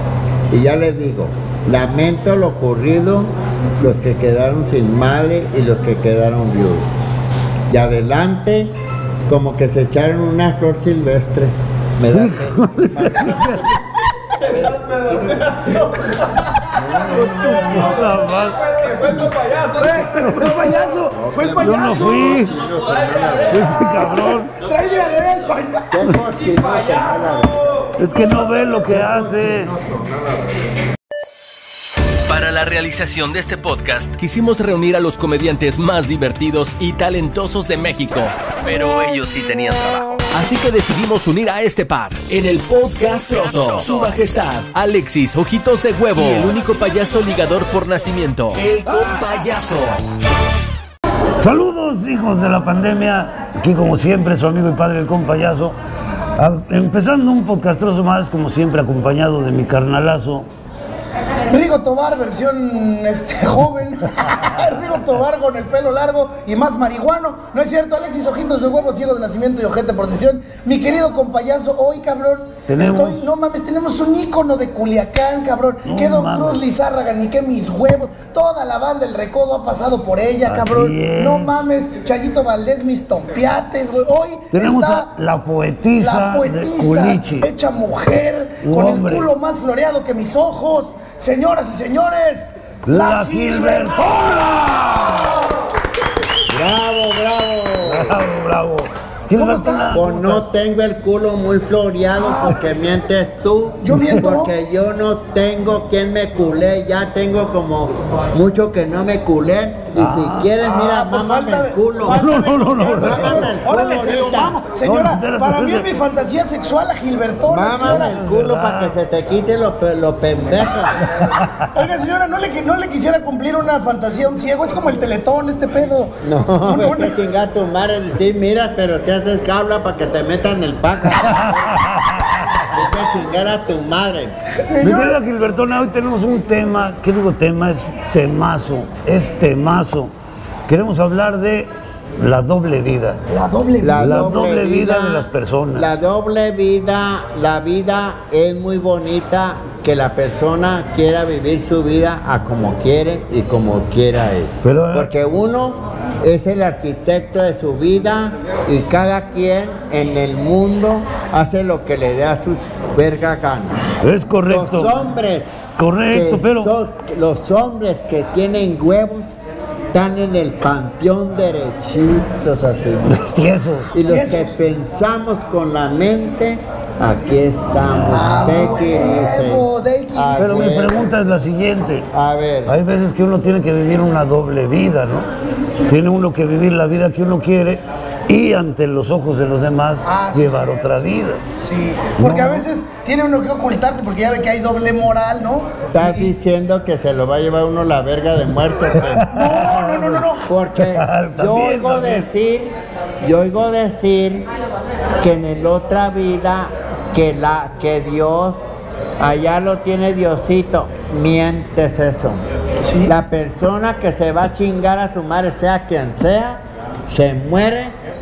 y ya les digo, lamento lo ocurrido, los que quedaron sin madre y los que quedaron viudos. Y adelante, como que se echaron una flor silvestre. Me da pena. Fue el payaso. ¡Fue el payaso! ¡Fue el payaso! Yo no fui. Este cabrón. ¡Trae la red al payaso! Qué cochino, Es que no ve lo que hace. Para la realización de este podcast, quisimos reunir a los comediantes más divertidos y talentosos de México. Pero ellos sí tenían trabajo. Así que decidimos unir a este par en el podcast Trozo. Su majestad, Alexis Ojitos de Huevo. Y el único payaso ligador por nacimiento, el compayaso. Saludos, hijos de la pandemia. Aquí, como siempre, su amigo y padre, el compayazo. A- Empezando un podcastroso más, como siempre, acompañado de mi carnalazo. Rigo Tobar, versión este, joven. Rigo Tobar con el pelo largo y más marihuano. No es cierto, Alexis, ojitos de huevo, ciego de nacimiento y ojete por decisión. Mi querido compayazo, hoy, cabrón. Tenemos- Estoy, no mames, tenemos un ícono de Culiacán, cabrón. No que Don mames. Cruz Lizárraga, ni que mis huevos. Toda la banda El Recodo ha pasado por ella, Así cabrón. es. No mames, Chayito Valdés, mis tompiates, güey. Hoy Tenemos está a la poetisa, la de poetisa, Culichi. hecha mujer, Un con hombre. el culo más floreado que mis ojos. Señoras y señores, ¡La Gilbertona! Bravo, bravo. Bravo, bravo. ¿Cómo está? O no tengo el culo muy floreado porque mientes tú. Ah, ¿Yo miento? Porque yo no tengo quien me culé. Ya tengo como mucho que no me culé. Y si quieres, mira, Ah, pues mámame falta el de- culo. falta No, no, no, no, no. de confianza, señor. Órale, se lo mamo. No, Señora, espérate, para mí es espérate. mi fantasía sexual la Gilbertona. Mámame Señora. el culo ¿Verdad? para que se te quite los pe- los pendejos. Oiga, señora, ¿no le, qui- no le quisiera cumplir una fantasía a un ciego. Es como el teletón, este pedo. No, Una- vete una- a chingar a tu madre. Sí, miras, pero te haces cabla para que te metan el paja. Vete a chingar a tu madre. Mi señora, querida Gilbertona, hoy tenemos un tema, ¿qué digo tema? Es temazo, es temazo. Queremos hablar de la doble vida. la doble. La, La doble vida de las personas. La doble vida, la vida es muy bonita que la persona quiera vivir su vida a como quiere y como quiera él. Pero- eh, Porque uno es el arquitecto de su vida y cada quien en el mundo hace lo que le da su verga gana. Es correcto. Los hombres. Correcto, que pero- son- los hombres que tienen huevos están en el panteón derechitos así. Tiesos. Y los que Esos. pensamos con la mente, aquí estamos. Ah, Take it huevo, easy. take it A Pero mi ver, pregunta es la siguiente. A ver, Hay veces que uno tiene que vivir una doble vida, ¿no? Tiene uno que vivir la vida que uno quiere y ante los ojos de los demás Ah, sí, llevar cierto. otra vida. Sí, porque No. a veces tiene uno que ocultarse porque ya ve que hay doble moral, ¿no? estás diciendo que se lo va a llevar uno la verga de muerto. pues? No, no, no, no, no. Porque yo También, oigo también. decir, yo oigo decir que en el otra vida que la que Dios allá lo tiene Diosito, mientes eso. Sí. La persona que se va a chingar a su madre, sea quien sea, se muere